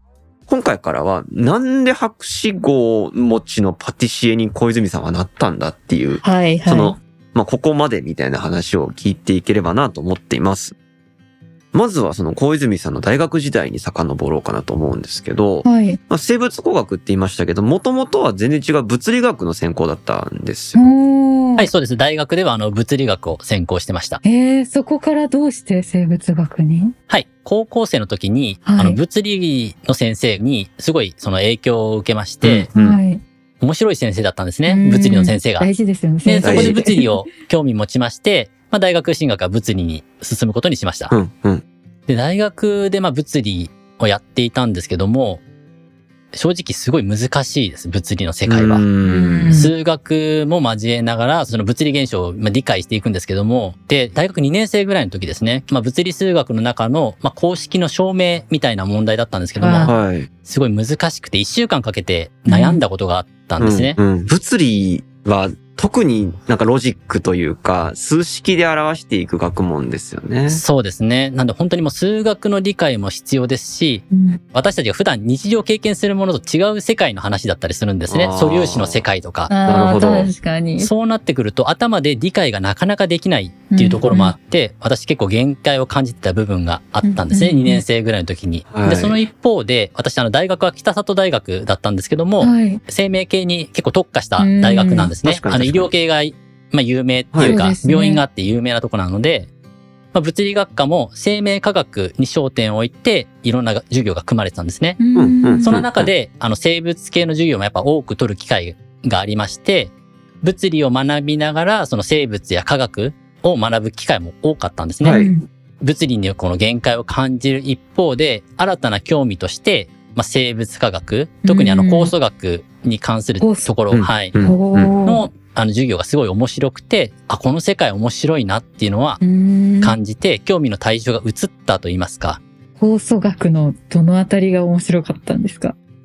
今回からは、なんで博士号持ちのパティシエに小泉さんはなったんだっていうはい、はい。その、まあ、ここまでみたいな話を聞いていければなと思っています。まずはその小泉さんの大学時代に遡ろうかなと思うんですけど、はい。まあ、生物工学って言いましたけど、もともとは全然違う物理学の専攻だったんですよ。おー。はい、そうです。大学ではあの物理学を専攻してました。えー、そこからどうして生物学にはい、高校生の時に、はいあの物理の先生にすごいその影響を受けまして、うんはい。面白い先生だったんですね。うん物理の先生が。大事ですよね、で、そ大こ事で物理を。を興味持ちまして、まあ、大学進学は物理に進むことにしましたう。ん、うん。で、大学でまあ物理をやっていたんですけども、正直すごい難しいです、物理の世界はう。ーうんん数学も交えながら、その物理現象をまあ理解していくんですけども、で、大学2年生ぐらいの時ですね、まあ、物理数学の中の、まあ、公式の証明みたいな問題だったんですけどわあも、はい。すごい難しくて1週間かけて悩んだことがあったんですね。うんうん物理は特になんかロジックというか、数式で表していく学問ですよね。そうですね。なんで本当にもう数学の理解も必要ですし、うん私たちが普段日常経験するものと違う世界の話だったりするんですねあー。素粒子の世界とか。なるあほーど確かに。 そうなってくると頭で理解がなかなかできないっていうところもあって、私結構限界を感じてた部分があったんですね、うんうんうん2年生ぐらいの時に。はいで、その一方で、私あの大学は北里大学だったんですけども、はい。生命系に結構特化した大学なんですうんね。確かにあの確かに医療系が、まあ、有名っていうはいそうか、ですね病院があって有名なとこなので、まあ、物理学科も生命科学に焦点を置いて、いろんな授業が組まれてたんですね。うんうんうんその中で、あの、生物系の授業もやっぱ多く取る機会がありまして、物理を学びながら、その生物や科学を学ぶ機会も多かったんですね。はいうん物理にこの限界を感じる一方で、新たな興味として、まあ、生物科学、特にあうんの、酵素学に関する酵素ところ、うんはい、うんおうんーの、あの、授業がすごい面白くて、あ、この世界面白いなっていうのはうん感じて、興味の対象が移ったと言いますか、放送学のどのあたりが面白かったんですか